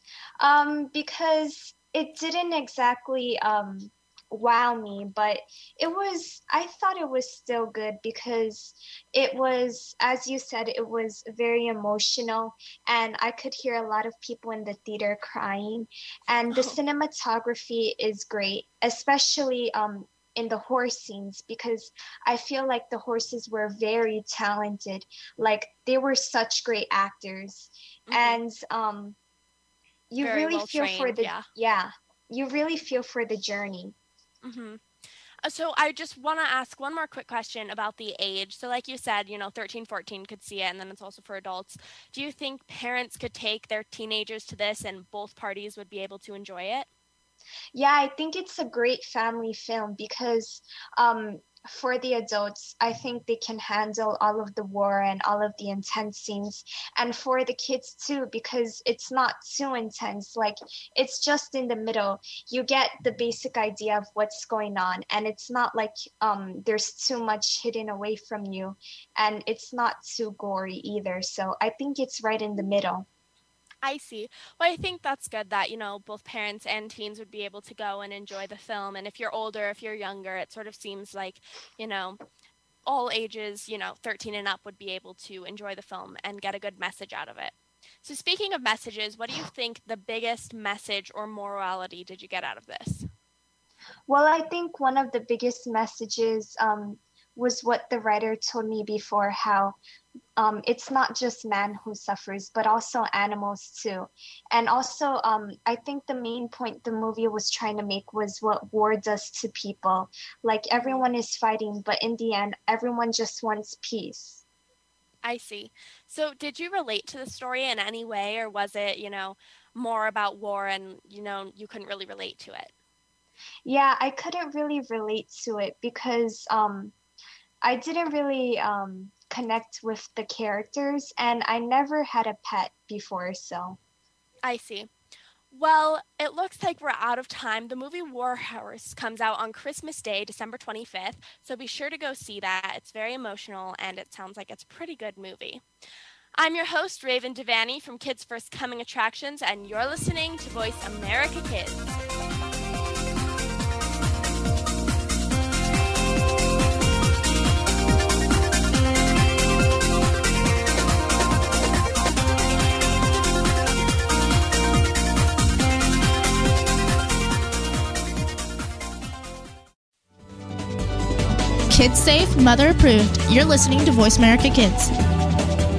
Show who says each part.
Speaker 1: Um, because it didn't exactly um wow me, but it was I thought it was still good because it was as you said it was very emotional and I could hear a lot of people in the theater crying and the
Speaker 2: Oh.
Speaker 1: cinematography is great, especially um in the horse scenes because I feel like the horses were very talented. Like they were such great actors.
Speaker 2: Mhm.
Speaker 1: And um you
Speaker 2: Very
Speaker 1: really
Speaker 2: well
Speaker 1: feel for the
Speaker 2: yeah.
Speaker 1: yeah you really feel for the journey
Speaker 2: Mm-hmm. Uh, So I just want to ask one more quick question about the age. So like you said, you know, 13, 14 could see it and then it's also for adults. Do you think parents could take their teenagers to this and both parties would be able to enjoy it?
Speaker 1: Yeah i think it's a great family film because um for the adults i think they can handle all of the war and all of the intense scenes. And for the kids too because it's not too intense like it's just in the middle. You get the basic idea of what's going on and it's not like um there's too much hidden away from you and it's not too gory either. So i think it's right in the middle
Speaker 2: I see. Well, I think that's good that, you know, both parents and teens would be able to go and enjoy the film. And if you're older, if you're younger, it sort of seems like, you know, all ages, you know, 13 and up would be able to enjoy the film and get a good message out of it. So, speaking of messages, what do you think the biggest message or morality did you get out of this?
Speaker 1: Well, I think one of the biggest messages um, was what the writer told me before how um, it's not just man who suffers, but also animals too. And also, um, I think the main point the movie was trying to make was what war does to people. Like everyone is fighting, but in the end, everyone just wants peace.
Speaker 2: I see. So, did you relate to the story in any way, or was it, you know, more about war and, you know, you couldn't really relate to it?
Speaker 1: Yeah, I couldn't really relate to it because um, I didn't really um, connect with the characters, and I never had a pet before, so.
Speaker 2: I see. Well, it looks like we're out of time. The movie War Horse comes out on Christmas Day, December 25th, so be sure to go see that. It's very emotional and it sounds like it's a pretty good movie. I'm your host, Raven Devanney from Kids First Coming Attractions, and you're listening to Voice America Kids.
Speaker 3: Kids safe, mother approved. You're listening to Voice America Kids.